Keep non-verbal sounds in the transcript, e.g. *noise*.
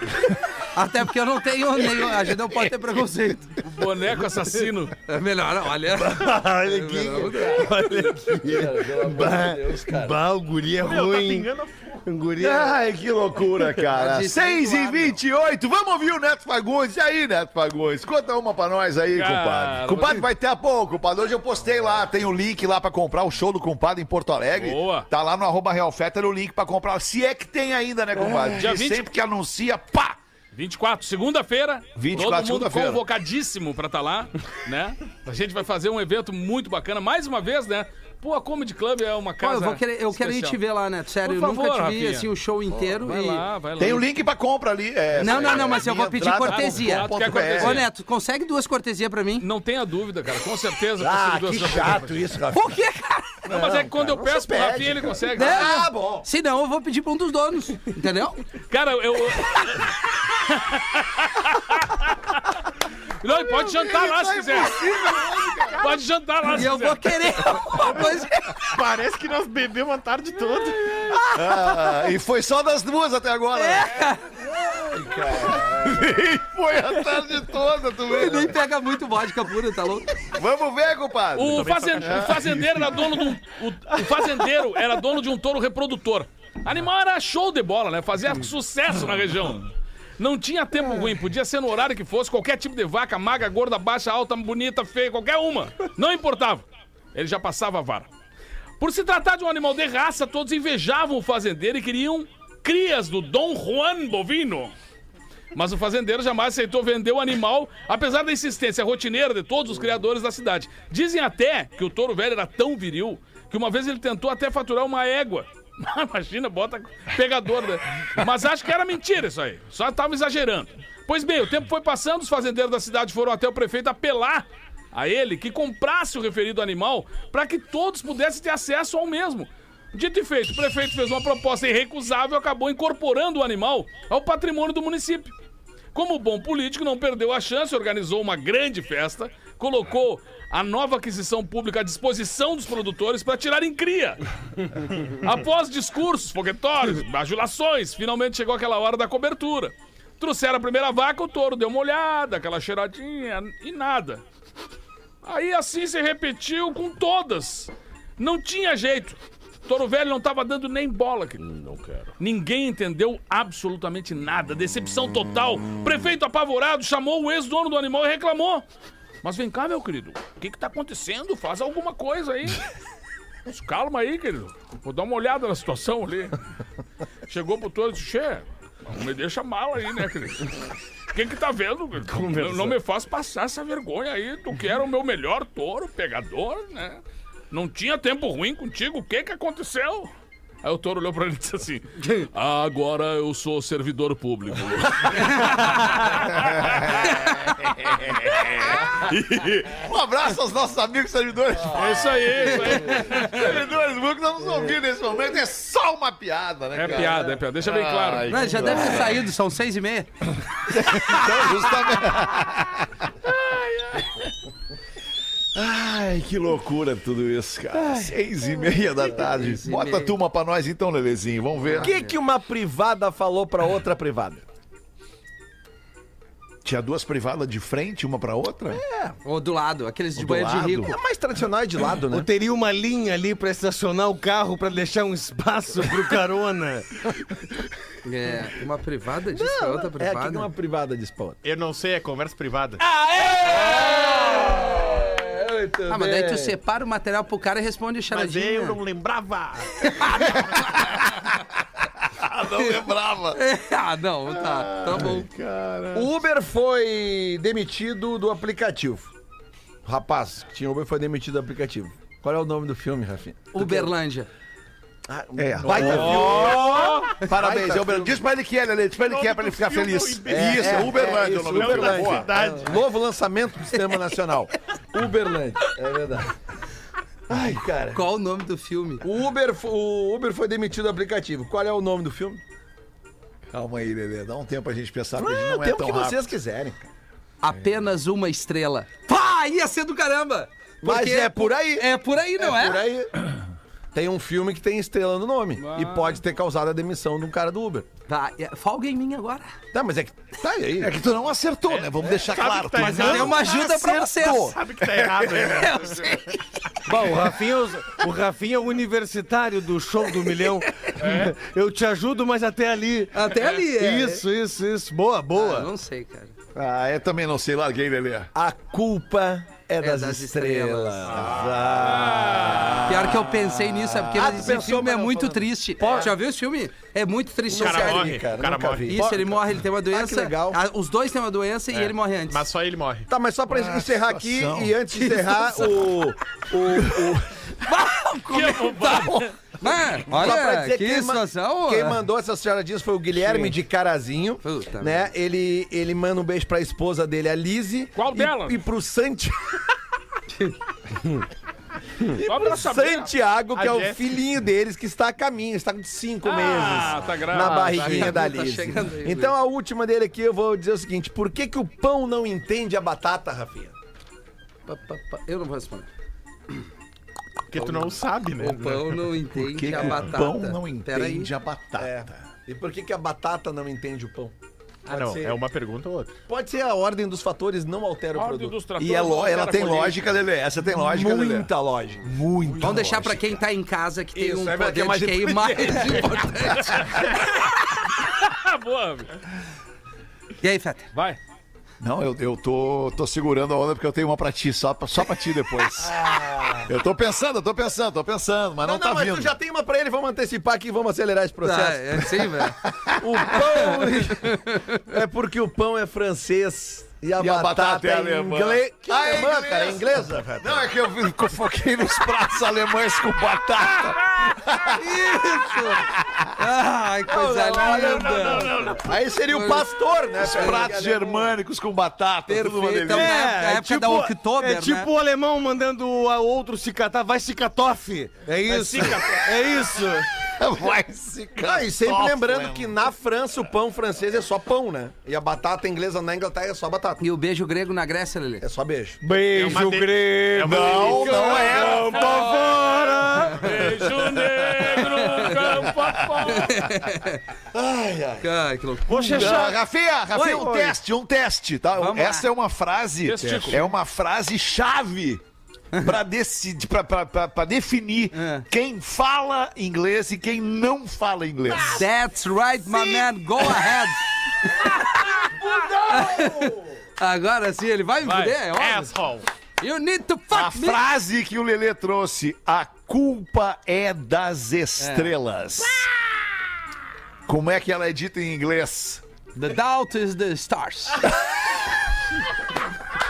Até porque eu não tenho nenhum. A gente não pode ter preconceito. Boneco assassino. É melhor, não, olha. Olha aqui. Olha aqui. Bah, bah, o guri é Meu, tá ruim. pingando a O guri é- Ai, que loucura, cara. Pode ser 6 e zoado. 28 Vamos ouvir o Neto Fagundes. E aí, Neto Fagundes? Conta uma pra nós aí, Cara, compadre. Compadre, vai ter a pouco, compadre. Hoje eu postei lá, tem o link lá pra comprar o show do compadre em Porto Alegre. Boa. Tá lá no arroba Real Fetter o link pra comprar. Se é que tem ainda, né, compadre? Dia Diz 20. Sempre que anuncia, pá! 24, segunda-feira. 24, Todo mundo segunda-feira. convocadíssimo pra estar lá, né? A gente vai fazer um evento muito bacana. Mais uma vez, né? Pô, a Comedy Club é uma Pô, casa eu vou querer, eu quero ir te ver lá, né? Sério, Por eu nunca favor, te vi Rafinha. assim o show inteiro Vai e lá, vai lá. Tem um o link pra compra ali. é, Não, não, não, mas eu vou pedir entrada cortesia. ponto com Quer ponto BR. cortesia? Ô Neto, consegue duas cortesias pra mim? Não tenha dúvida, cara. Com certeza. Ah, consigo que duas- chato isso, cara. Por quê, cara? Não, mas é que quando eu peço pro pede, Rafinha, ele consegue. Né? bom. Se não, eu vou pedir pra um dos donos, entendeu? Cara, eu. *laughs* eu- Não, e pode jantar lá se quiser. Pode jantar lá E se eu vou quiser. querer uma coisa. Parece que nós bebemos a tarde toda. Ah, e foi só das duas até agora. É. Ai, cara. foi a tarde Tá toda, tu vê. né? Nem pega muito vodka pura, tá louco? Vamos ver, compadre. O, fazen- o fazendeiro era dono de um. O, o fazendeiro era dono de um touro reprodutor. Animal era show de bola, né? Fazia sucesso na região. Não tinha tempo ruim, podia ser no horário que fosse, qualquer tipo de vaca, magra, gorda, baixa, alta, bonita, feia, qualquer uma. Não importava. Ele já passava a vara. Por se tratar de um animal de raça, todos invejavam o fazendeiro e queriam crias do Dom Juan Bovino. Mas o fazendeiro jamais aceitou vender o animal, apesar da insistência rotineira de todos os criadores da cidade. Dizem até que o touro velho era tão viril que uma vez ele tentou até faturar uma égua. *laughs* Ah, Imagina, bota pegador, né? Mas acho que era mentira isso aí. Só estava exagerando. Pois bem, o tempo foi passando, os fazendeiros da cidade foram até o prefeito apelar a ele que comprasse o referido animal para que todos pudessem ter acesso ao mesmo. Dito e feito, o prefeito fez uma proposta irrecusável e acabou incorporando o animal ao patrimônio do município. Como bom político, não perdeu a chance, organizou uma grande festa, colocou a nova aquisição pública à disposição dos produtores para tirarem cria. Após discursos, foguetórios, bajulações, finalmente chegou aquela hora da cobertura. Trouxeram a primeira vaca, o touro deu uma olhada, aquela cheiradinha e nada. Aí assim se repetiu com todas. Não tinha jeito. Toro Velho não tava dando nem bola. querido. Ninguém entendeu absolutamente nada. Decepção total. Prefeito apavorado chamou o ex-dono do animal e reclamou. Mas vem cá, meu querido. O que que tá acontecendo? Faz alguma coisa aí. Mas calma aí, querido. Vou dar uma olhada na situação ali. Chegou pro touro e disse, Xê, não me deixa mal aí, né, querido? Quem que tá vendo? Não, não me faz passar essa vergonha aí. Tu que era o meu melhor touro, pegador, né? Não tinha tempo ruim contigo. O que que aconteceu? Aí o touro olhou pra ele e disse assim: Agora eu sou servidor público. Um abraço aos nossos amigos servidores. É isso aí, é isso aí. servidores, o que estamos ouvindo nesse momento é só uma piada, né, É cara? piada, é piada. Deixa bem claro. Ai, Não, já deve ter saído, são seis e meia. Então, justamente. Ai, que loucura tudo isso, cara. Seis e meia da tarde. e Bota meia. a turma pra nós então, Lelezinho. Vamos ver. O que, que uma privada falou pra outra privada? Tinha duas privadas de frente, uma pra outra? Ou do lado, aqueles de do banheiro de lado. A rico. mais tradicional é de lado, né? Eu teria uma linha ali pra estacionar o carro pra deixar um espaço *laughs* pro carona. É, uma privada disso, é É, outra aqui privada. tem uma privada de spawn. Eu não sei, é conversa privada. Ah, mas É. daí tu separa o material pro cara e responde a mas charadinha. *laughs* eu não lembrava. Não lembrava. ah, não, tá, é. tá bom. O Uber foi demitido do aplicativo. O rapaz que tinha Uber foi demitido do aplicativo. Qual é o nome do filme, Rafinha? Uberlândia. É, baita Parabéns, Baita é Uber. Diz pra ele que é, Lelê. Diz pra ele que é, pra ele ficar feliz. É, isso, é é, Uberlândia é o nome do isso, Uberlândia. filme. Boa. filme. Novo lançamento do cinema nacional. *laughs* Uberlândia, é verdade. Ai, cara. Qual o nome do filme? O Uber, fo- o Uber foi demitido do aplicativo. Qual é o nome do filme? Calma aí, Lelê. Dá um tempo pra gente pensar, porque a gente Ah, o não é tempo tão que rápido. vocês quiserem. cara. Apenas uma estrela. Pá, ia ser do caramba! Mas Porque é por aí. É por aí, não é? Por aí. Tem um filme que tem estrela no nome. E pode ter causado a demissão de um cara do Uber. Tá, é, folga em mim agora. Tá, mas é que. Tá aí. É que tu não acertou, né? Vamos deixar claro. que tá Tu Mas eu dei uma ajuda pra vocês. Sabe que tá errado, né? *laughs* Eu sei. Bom, o Rafinha, é o- o Rafinha é o universitário do show do milhão. É. Eu te ajudo, mas até ali. Até ali, é. Isso, isso, isso. Boa, Ah, boa. não sei, cara. Ah, eu também não sei. Larguei, Lelê. A culpa é, das, das estrelas. estrelas. Ah. Pior que eu pensei nisso, é porque Ah, tu esse pensou, filme é mas não muito falou. triste. Já viu esse filme? É muito triste. O cara cara. morre, cara, o cara nunca morre. vi. Isso, ele morre, ele tem uma doença. legal. Ah, os dois têm uma doença e ele morre antes. Mas só ele morre. Tá, mas só pra encerrar aqui situação. e antes de encerrar, o. o, o *laughs* Mas, só pra olha, dizer É, que quem ma- situação. Quem mandou essas charadinhas foi o Guilherme de Carazinho. Puta né? Ele, ele manda um beijo pra esposa dele, a Lise. Qual e, delas? E pro Santi- Só pra saber. Santiago, que A é o Jéssica. filhinho deles, que está a caminho, está com cinco Ah, meses. tá na grávida. barriguinha tá da chegando, tá Lise. chegando aí, então a última dele aqui, eu vou dizer o seguinte: por que, que o pão não entende a batata, Rafinha? Pa, pa, pa. Eu não vou responder. Porque tu não sabe, né? O pão não entende Por que, que a o batata. pão não Pera aí. entende a batata? É. E por que, que a batata não entende o pão? Ah, não. ser. É uma pergunta ou outra. Pode ser a ordem dos fatores, não altera o Ordem produto. dos tratores, E é lo- ela cara, tem política. lógica, Lelê. Essa tem lógica, Lelê. Muita lógica. Muito. Vamos deixar pra quem tá em casa que tem Isso, um é verdade, poder que é mais de QI mais importante. Ah, boa, meu. E aí, Feta? Vai. Não, eu, eu tô, tô segurando a onda porque eu tenho uma pra ti, só pra, só pra ti depois. Eu tô pensando, eu tô pensando, tô pensando, mas não, Não, não, tá mas vindo. tu já tem uma pra ele, vamos antecipar aqui, vamos acelerar esse Tá, processo. é sim, velho. O pão é porque o pão é francês e a, E a batata, batata é é alemã. inglês. Que ah, é alemã, alemã, cara, é inglesa. velho. Não, é que eu vi- que eu foquei nos pratos alemães com batata. Isso! Ai, coisa linda! Aí seria o pastor, né? Os pratos germânicos com batata, tudo uma Perfeito, é uma delícia. época, época da Oktober, é tipo né? o alemão mandando o outro se catar, vai se catofe. É isso. É isso. Vai se Ah, e sempre Nossa, lembrando mano. que na França o pão francês é só pão, né? E a batata inglesa na Inglaterra é só batata. E o beijo grego na Grécia, Lelê? É só beijo. Beijo, É uma de- grego. É uma delícia. não é. Campo fora. Beijo negro, campo fora. Ai, que loucura. Poxa, Ah, chato. Rafinha, Rafinha, Oi, um oi. teste, um teste, tá? Vamos Essa é uma frase, Testículo. é uma frase chave pra decidir, pra- pra- pra pra definir É. quem fala inglês e quem não fala inglês. Ah, That's right, my man, go ahead! Agora sim, ele vai me Vai. fuder, é óbvio. Asshole. You need to A fuck me! frase que o Lelê trouxe, a culpa é das estrelas. Como é que ela é dita em inglês? The doubt is the stars.